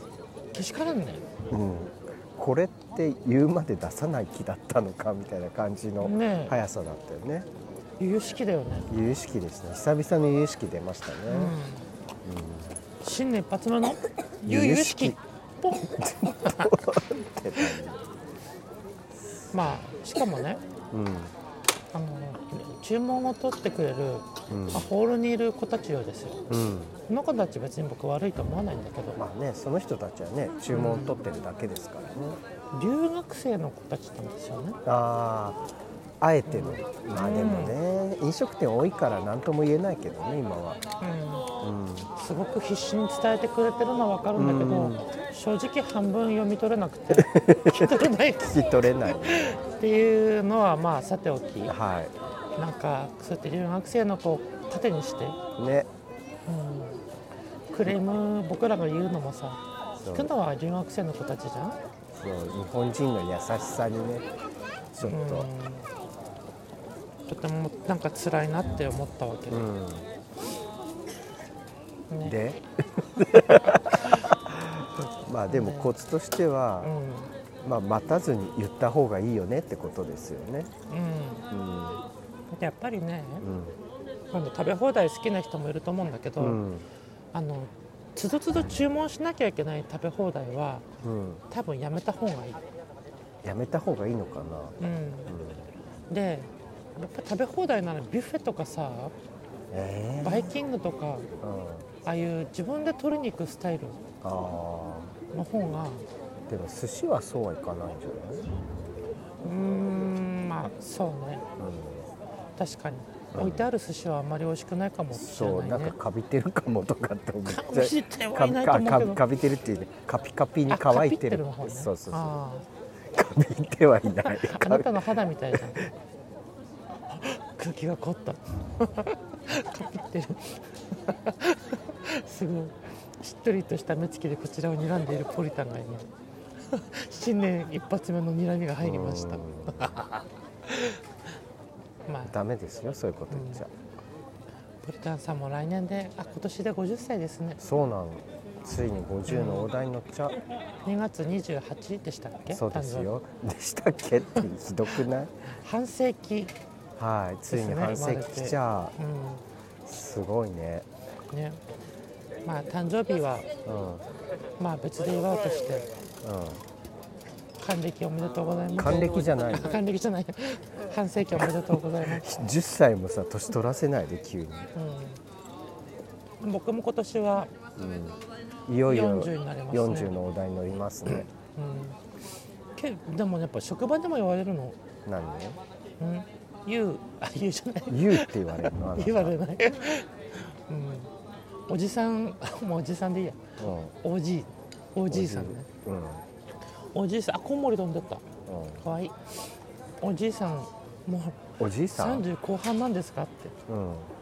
けしからんねんうん、これって言うまで出さない気だったのかみたいな感じのねえ速さだったよね由々しきだよね、由々しきですね久々の由々しき出ましたね、うん新年一発目の 由々しきポンまあしかもねうんあの注文を取ってくれる、まあホールにいる子たちよですようんこの子たち別に僕悪いと思わないんだけど、まあねその人たちはね注文を取ってるだけですからね、留学生の子たちなんですよねあああえてのまあでもね、飲食店多いから何とも言えないけどね今は、うすごく必死に伝えてくれてるのは分かるんだけど、うん正直半分読み取れなく て聞き取れないっん、聞き取れないねていうのはまあさておきなんはかそうやって留学生の子を盾にして、いねうんクレーム僕らが言うのもさそう聞くのは留学生の子たちじゃんそう日本人の優しさにねちょっととてもなんか辛いなって思ったわけうん、で、ね でまあでもコツとしてうは、んうんまあ、待たずに言った方がいいよねってことですよねうんやっぱりね、うん今度食べ放題好きな人もいると思うんだけど、うんあのつどつど注文しなきゃいけない食べ放題はうん多分やめた方がいい、やめた方がいいのかなうん、でやっぱ食べ放題ならビュッフェとかさえバイキングとかえうんああいう自分で鶏肉スタイルああの方がでも寿司はそうはいかないんじゃうーんまあそうねない、確かに置いてある寿司はあんまり美味しくないかもしれそうなないんねかかびてるかもとかって思っちゃかびてはいないと思うけかどかかびてるっていうねカピカピにあ乾いてるカピっての方ねそうそうそうかあびてはいない ーあなたの肌みたいじゃん空気が凝った カピってるすごいしっとりとした目つきでこちらを睨んでいるポリタンが今新年一発目の睨みが入りましたうん まあダメですよそういうこと言っちゃ、ポリタンさんも来年であ今年で50歳ですねそうなのついに50の大台に乗っちゃう、 2月28でしたっけそうです誕よでしたっけってひどくない生日半世紀はいついに半世紀来ちゃううすごいねんねまあ誕生日はうんまあ別で祝うとして還暦おめでとうございます還暦じゃないの 還暦じゃない半世紀おめでとうございます、うん、10歳もさ年取らせないで急にうん、僕も今年は、いよいよ40になりますね40のお題に乗りますね。うん、けでもやっぱ職場でも言われるの何「うん、言う」あ「言う」じゃない言うって言われるの あなた言われない、うん、おじさんもうおじさんでいいやうんおじいおじいさんねうんおじいさんあコウモリ飛んでっうたんかわいいおじいさんもうおじいさん、うん30後半なんですかってうん、